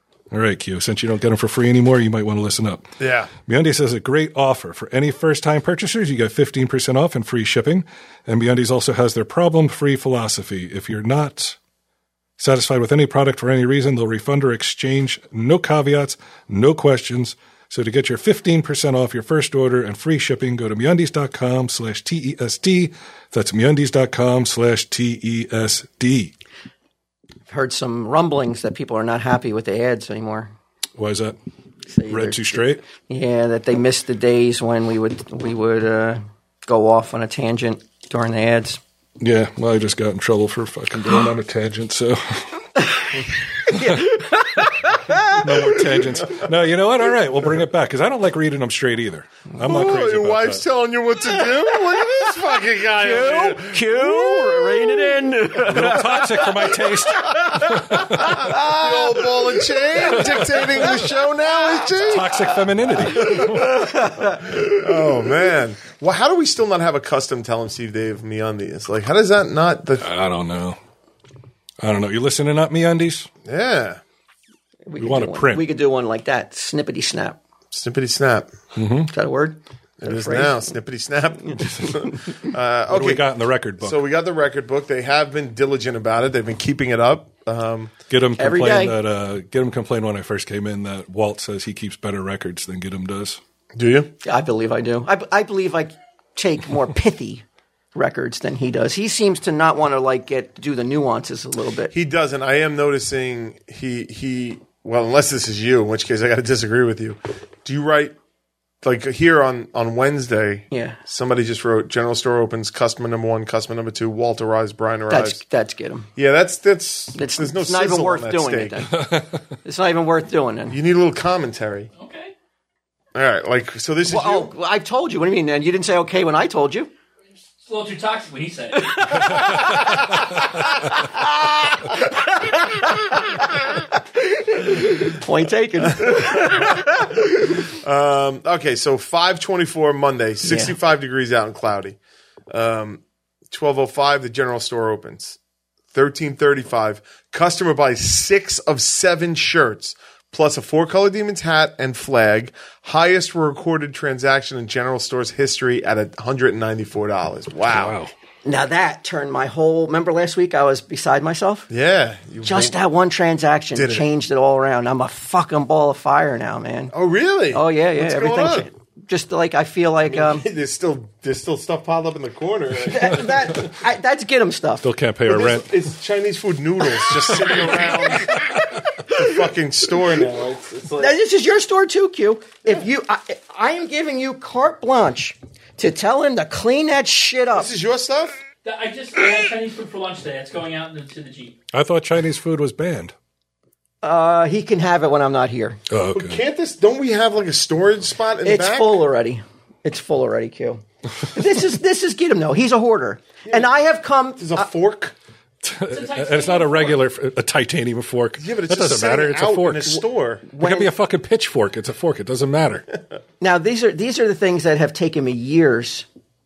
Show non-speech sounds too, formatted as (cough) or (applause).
All right, Q. Since you don't get them for free anymore, you might want to listen up. Yeah. MeUndies has a great offer. For any first-time purchasers, you get 15% off and free shipping. And MeUndies also has their problem-free philosophy. If you're not satisfied with any product for any reason, they'll refund or exchange. No caveats, no questions. So to get your 15% off your first order and free shipping, go to MeUndies.com slash T-E-S-D. That's MeUndies.com slash E T-E-S-D. I've heard some rumblings that people are not happy with the ads anymore. Why is that? They either- Read too straight? Yeah, that they missed the days when we would we would uh, go off on a tangent during the ads. Yeah, well, I just got in trouble for fucking going on a tangent, (laughs) so. no more tangents. No, you know what? All right, we'll bring it back because I don't like reading them straight either. I'm not Oh, crazy your about wife's that. telling you what to do. Look at this fucking guy. over here. Q, rein it in. A little toxic for my taste. The old ball and (laughs) chain dictating the show now, is he? Toxic femininity. Oh man. Well, how do we still not have a custom tell him Steve Dave MeUndies? Like, how does that not? The, I don't know. I don't know. You listening up, me undies? yeah. We, want to to print. We could do one like that. Snippety snap. Snippity snap. Is that a word? It Hmm. is phrase? now. (laughs) Snippity snap. uh, okay. What do we got in the record book? So we got the record book. They have been diligent about it. They've been keeping it up. Um, get him Every complain day. that. Uh, get him complain when I first came in that Walt says he keeps better records than Get him does. do you? I believe I do. I, I believe I take more (laughs) pithy records than he does. He seems to not want to like get do the nuances a little bit. He doesn't. I am noticing he he. Well, unless this is you, in which case I got to disagree with you. Do you write like here on on Wednesday? Yeah. Somebody just wrote general store opens customer number one, customer number two, Walter arrives, Brian arrives. that's that's get him. yeah, that's that's. It's, there's no it's not even sizzle on worth that doing steak. it. Then. (laughs) it's not even worth doing it. You need a little commentary. Okay. All right, like so. This is you. Well, oh, I told you. What do you mean? And you didn't say okay when I told you. It's a little too toxic when he said it. Point taken. (laughs) Okay, so 524 Monday, 65 degrees out and cloudy. Um, 1205, the general store opens. 1335, customer buys six of seven shirts, plus a four color demons hat and flag. Highest recorded transaction in general store's history at $194. Wow. now that turned my whole. Remember last week I was beside myself. Yeah. You- Just that one transaction Did it. changed it all around. I'm a fucking ball of fire now, man. Oh, really? Oh yeah, yeah. What's going Everything's on? just like I feel like um, There's still there's still stuff piled up in the (laughs) corner. that, that I, that's get 'em stuff. Still can't pay our There's- rent. It's Chinese food noodles just sitting around the fucking store now. It's, it's Now, like, this is your store too, Q. If you, I, I am giving you carte blanche to tell him to clean that shit up. this is your stuff? That- I just I had Chinese food for lunch today. It's going out into the Jeep. I thought Chinese food was banned. Uh, he can have it when I'm not here. Oh, okay. Can't this? Don't we have like a storage spot in the It's back? full already. It's full already, (laughs) Q. this is this is get him though. He's a hoarder, and I have come. Uh, There's a fork. uh, and it's not a regular, a titanium fork. Yeah, but it's that just doesn't matter. sitting It's out a fork. in a store. It could be a fucking pitchfork. It's a fork. It doesn't (laughs) matter. Now these are these are the things that have taken me years